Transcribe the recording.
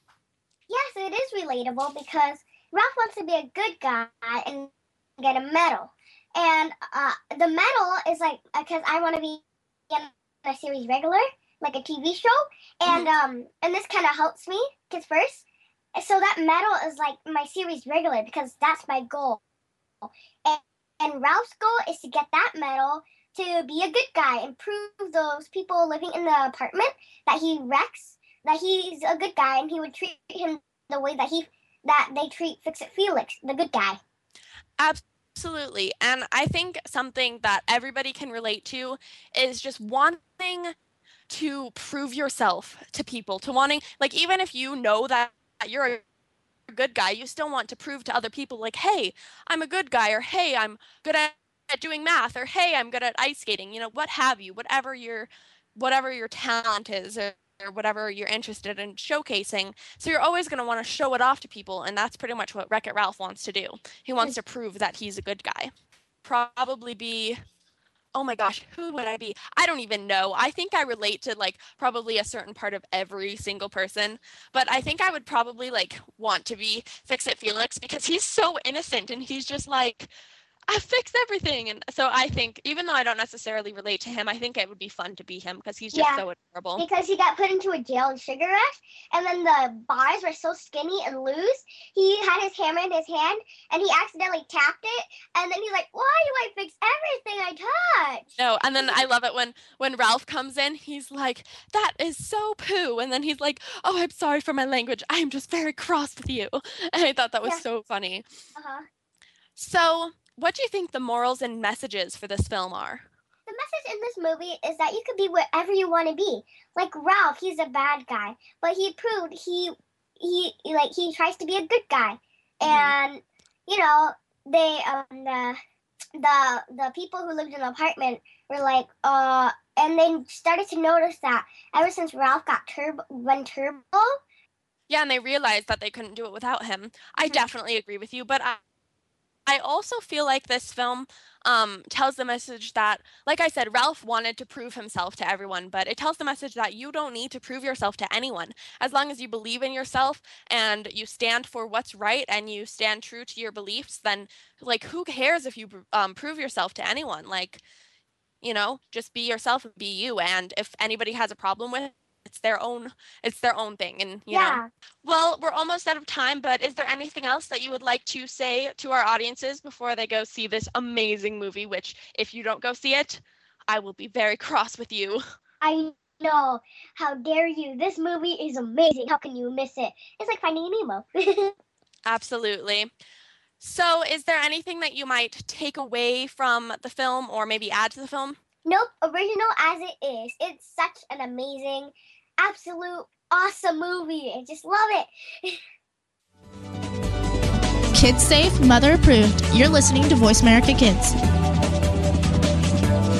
Yes, it is relatable because Ralph wants to be a good guy and get a medal. and uh, the medal is like because I want to be in a series regular, like a TV show, and um, and this kind of helps me kids first. So that medal is like my series regular because that's my goal. And, and Ralph's goal is to get that medal to be a good guy and prove those people living in the apartment that he wrecks that he's a good guy and he would treat him the way that he that they treat Fix It Felix, the good guy. Absolutely. And I think something that everybody can relate to is just wanting to prove yourself to people, to wanting like even if you know that you're a good guy, you still want to prove to other people like, "Hey, I'm a good guy," or "Hey, I'm good at at doing math or hey i'm good at ice skating you know what have you whatever your whatever your talent is or, or whatever you're interested in showcasing. So you're always going to want to show it off to people and that's pretty much what wreck it ralph wants to do. He wants to prove that he's a good guy. Probably be oh my gosh who would i be? I don't even know. I think i relate to like probably a certain part of every single person but i think i would probably like want to be fix it felix because he's so innocent and he's just like I fix everything. And so I think, even though I don't necessarily relate to him, I think it would be fun to be him because he's just Yeah. so adorable. Because he got put into a jail in Sugar Rush, and then the bars were so skinny and loose. He had his hammer in his hand, and he accidentally tapped it. And then he's like, "Why do I fix everything I touch?" No, and then I love it when when Ralph comes in. He's like, "That is so poo," and then he's like, "Oh, I'm sorry for my language. I'm just very cross with you." And I thought that was Yeah. so funny. Uh-huh. So, what do you think the morals and messages for this film are? The message in this movie is that you can be whatever you want to be. Like Ralph, he's a bad guy, but he proved he he like he tries to be a good guy, and you know they um the the the people who lived in the apartment were like uh and they started to notice that ever since Ralph got turbo went turbo Yeah, and they realized that they couldn't do it without him. I Mhm. definitely agree with you, but I, I also feel like this film um, tells the message that, like I said, Ralph wanted to prove himself to everyone, but it tells the message that you don't need to prove yourself to anyone. As long as you believe in yourself and you stand for what's right and you stand true to your beliefs, then, like, who cares if you um, prove yourself to anyone? Like, you know, just be yourself and be you. And if anybody has a problem with it, it's their own it's their own thing and you know yeah well, we're almost out of time, but is there anything else that you would like to say to our audiences before they go see this amazing movie? Which, if you don't go see it, I will be very cross with you. I know how dare you this movie is amazing how can you miss it it's like finding Nemo Absolutely. So, is there anything that you might take away from the film or maybe add to the film? Nope, original as it is. It's such an amazing, absolute awesome movie. I just love it. Kids safe, mother approved. You're listening to Voice America Kids.